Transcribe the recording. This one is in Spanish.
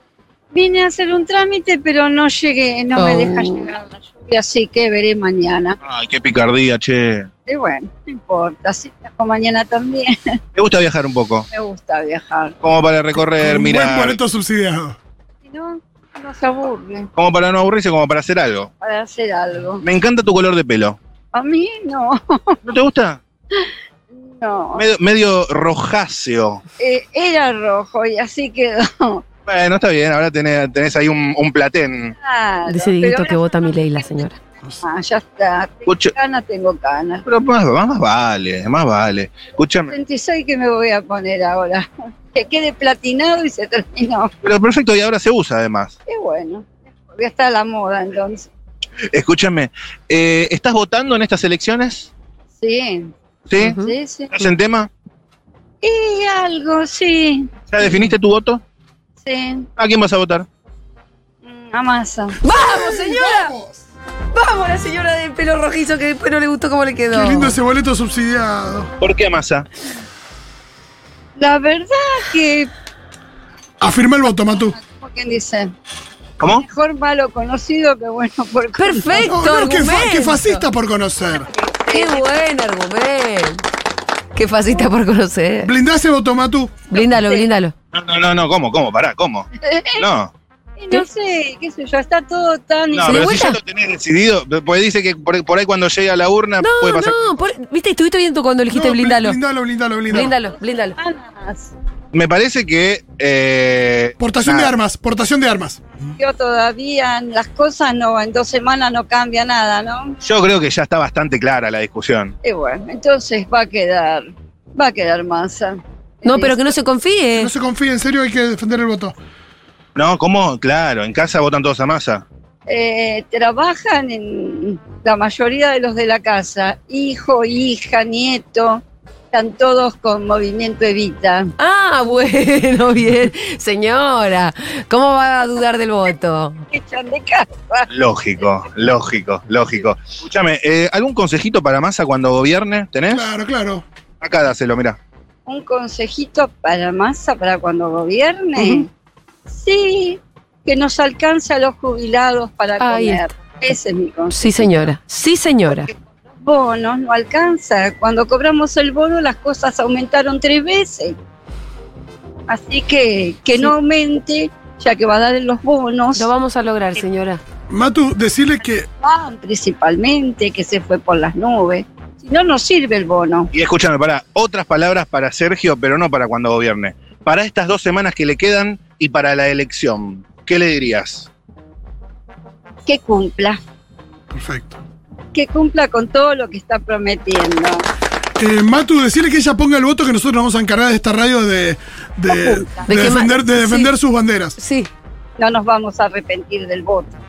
Vine a hacer un trámite, pero no llegué, no me Oh. deja llegar la lluvia, así que veré mañana. Ay, qué picardía, che. Y bueno, no importa, así como mañana también. Me gusta viajar un poco. me gusta viajar. Como para recorrer, Un buen mirar. boleto subsidiado. Si no, no se aburre Como para no aburrirse, como para hacer algo. para hacer algo. Me encanta tu color de pelo. A mí no. ¿No te gusta? No. Medio, medio rojáceo. Eh, era rojo y así quedó. Bueno, está bien, ahora tenés, tenés ahí un, un platén. Claro, Dice pero Dieguito ahora que vota mi ley, la señora. ah, ya está. Tengo Pues, Ocho. canas, tengo canas. Pero más, más vale, más vale. Escúchame. 36 que me voy a poner ahora. Que quede platinado y se terminó. Pero perfecto, y ahora se usa además. Qué bueno. Voy a estar a la moda entonces. Escúchame, eh, ¿estás votando en estas elecciones? Sí. ¿Sí? Sí, sí. ¿Estás en tema? Y algo, sí. ¿Ya definiste tu voto? Sí. ¿A quién vas a votar? Amasa. ¡Vamos, señora! ¡Vamos! la señora del pelo rojizo que después no le gustó cómo le quedó. Qué lindo ese boleto subsidiado. ¿Por qué Massa? La verdad que, Afirma el voto, Matú. como quien dice, ¿Cómo? mejor malo conocido que bueno por Perfecto, Oh, No, no, qué, fa- argumento. qué fascista por conocer. ¡Qué buen argumento! ¡Qué facita por conocer! Blindá ese voto, Matú. Blíndalo, blíndalo. No, no, no, no, ¿cómo? ¿Cómo? Pará, ¿cómo? Eh. No. Y Eh, no sé, qué sé yo, está todo tan... No, pero si ya lo tenés decidido, porque dice que por, por ahí cuando llega la urna No, puede pasar. no, por- viste, estuviste viendo cuando elegiste No, bl- blindalo. Blindalo, blindalo, blindalo. Blíndalo, blíndalo. Ganas. Me parece que. eh, Portación de nada. armas, portación de armas. Yo todavía, las cosas no, en dos semanas no cambia nada, ¿no? Yo creo que ya está bastante clara la discusión. Y bueno, entonces va a quedar, va a quedar masa. No, pero que no se confíe. No se confíe, en serio hay que defender el voto. No, ¿cómo? Claro, en casa votan todos a masa. Eh, trabajan en la mayoría de los de la casa, hijo, hija, nieto, están todos con movimiento Evita. Ah, bueno, bien. Señora, ¿cómo va a dudar del voto? Echan de casa. Lógico, lógico, lógico. Escúchame, eh, ¿algún consejito para masa cuando gobierne? ¿Tenés? Claro, claro. Acá dáselo, mirá. Un consejito para masa para cuando gobierne. Sí, que nos alcanza a los jubilados para Ahí comer. Ese es mi consejo. Sí, señora. Sí, señora. Bonos no alcanza. Cuando cobramos el bono las cosas aumentaron tres veces. Así que que no aumente, ya que va a dar en los bonos. Lo vamos a lograr, señora. Matu, decirle que. van principalmente, que se fue por las nubes. Si no, no sirve el bono. Y escúchame, para otras palabras para Sergio, pero no para cuando gobierne. Para estas dos semanas que le quedan y para la elección, ¿qué le dirías? Que cumpla, Perfecto. que cumpla con todo lo que está prometiendo. Eh, Matu, decirle que ella ponga el voto que nosotros nos vamos a encargar de esta radio de, de- de De que defender, de ma- defender sí. sus banderas. Sí. No nos vamos a arrepentir del voto.